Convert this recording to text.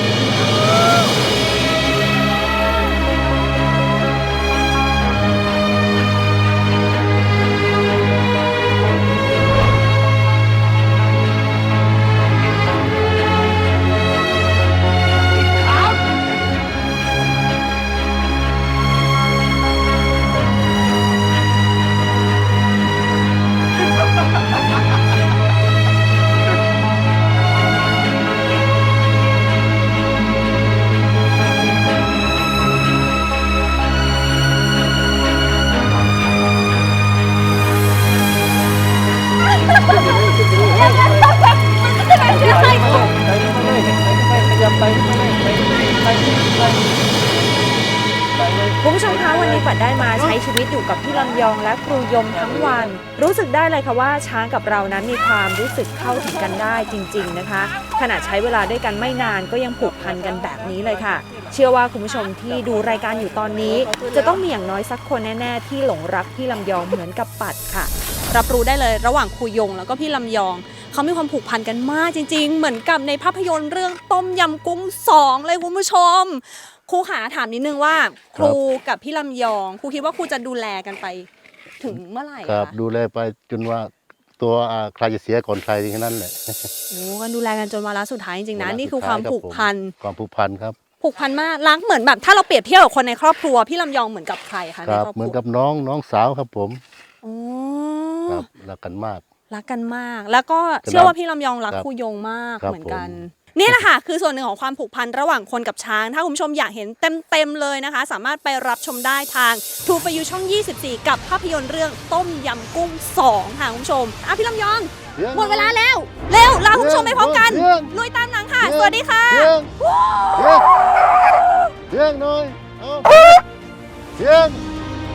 คุณผู้ชมคะวันนี้ปัดได้มาใช้ชีวิตอยู่กับพี่ลำยองและครูยมทั้งวัน รู้สึกได้เลยค่ะว่าช้างกับเรานั้นมีความรู้สึกเข้าถึงกันได้จริง ๆนะคะ ขณะใช้เวลาด้วยกันไม่นานก็ยังผูกพันกันแบบนี้เลยค่ะ เชื่อว่าคุณผู้ชมที่ดูรายการอยู่ตอนนี้ จะต้องมีอย่างน้อยสักคนแน่ๆ ที่หลงรักพี่ลำยองเหมือนกับปัดค่ะ รับรู้ได้เลยระหว่างครูยงแล้วก็พี่ลำยอง เขามีความผูกพันกันมากจริง ๆ เหมือนกับในภาพยนตร์เรื่องต้มยำกุ้งสองเลยคุณผู้ชม ครูขาถามนิดนึงว่า ครูกับพี่ลำยองครูคิดว่าครูจะดูแลกันไป ถึงเมื่อไหร่ครับคะดูแลไปจนว่าตัวอ่าใครจะเสียก่อนใครแค่นั้นแหละโอ้กันดูแลกันจนวาระสุดท้ายจริงๆนะวาระนี่คือสุดคท้วายมครับผูกพันความผูกพันครับผูกพันมากรักเหมือนแบบถ้าเราเปรียบเทียบกับคนในครอบครัวพี่ลำยองเหมือนกับใครคะคในรับครอบคเหมืรัอนวกับน้องน้องสาวครับผมโอ้ครับรักกันมาก รักกันมาก แล้วก็เชื่อว่าพี่ลำยองรักคู่ยงมากเหมือนกันนี่แหละค่ะคือส่วนหนึ่งของความผูกพันระหว่างคนกับช้าง ถ้าคุณผู้ชมอยากเห็นเต็มๆเลยนะคะ สามารถไปรับชมได้ทางทูฟยูช่อง 24 กับภาพยนตร์เรื่องต้มยำกุ้ง 2 ค่ะคุณผู้ชมอะพี่ลำยองหมดเวลาแล้ว เร็วลาคุณผู้ชมไปพร้อมกันลุยตามหนังค่ะ สวัสดีค่ะเรื่องเรื่องน้อยเรื่อง